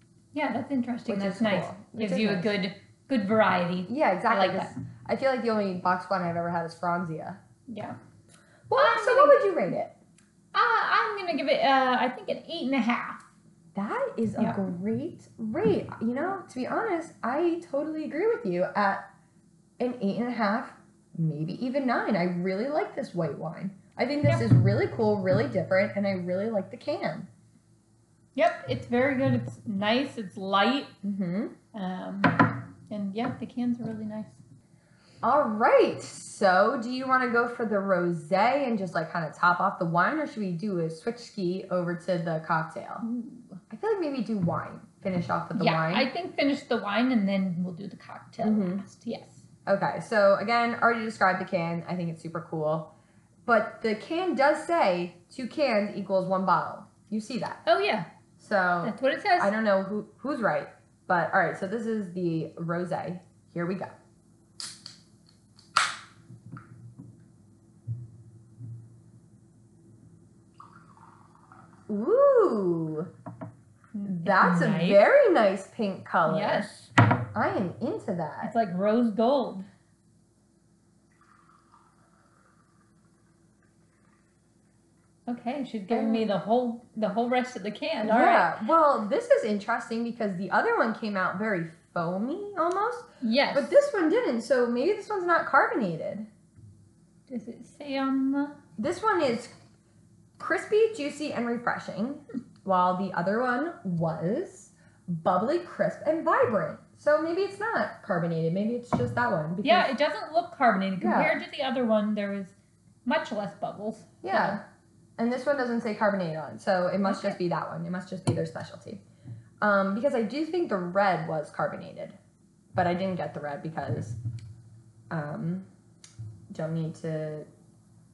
Yeah, that's interesting. Which that's is nice. cool. Which Gives is you a nice. good good variety. Yeah, exactly. like 'cause I feel like the only box wine I've ever had is Franzia. Yeah. Well, I'm so gonna- what would you rate it? Uh, I'm gonna give it. Uh, I think an eight and a half. That is a Yeah. great rate. You know, to be honest, I totally agree with you at an eight and a half, maybe even nine. I really like this white wine. I think this Yeah. is really cool, really different, and I really like the can. Yep, it's very good. It's nice. It's light. Mm-hmm. Um, and yeah, the cans are really nice. All right. So, do you want to go for the rosé and just like kind of top off the wine, or should we do a switch ski over to the cocktail? I feel like maybe do wine. Finish off with the yeah, wine. I think finish the wine and then we'll do the cocktail Mhm. last. Yes. Okay, so again, already described the can. I think it's super cool. But the can does say two cans equals one bottle. You see that. Oh yeah, So that's what it says. I don't know who, who's right, but all right, so this is the rose. Here we go. Ooh, that's a Nice. very nice pink color. Yes, I am into that. it's like rose gold. Okay, she's giving me the whole the whole rest of the can. All right. Oh. yeah. Well, this is interesting because the other one came out very foamy almost, Yes. but this one didn't. So maybe this one's not carbonated. Does it say on the? This one is crispy, juicy, and refreshing, while the other one was bubbly, crisp, and vibrant. So maybe it's not carbonated. Maybe it's just that one. Because, Yeah, it doesn't look carbonated Yeah. compared to the other one. There was much less bubbles. Yeah. And this one doesn't say carbonated on, it, so it must Okay. just be that one. It must just be their specialty. Um, because I do think the red was carbonated, but I didn't get the red because um, don't need to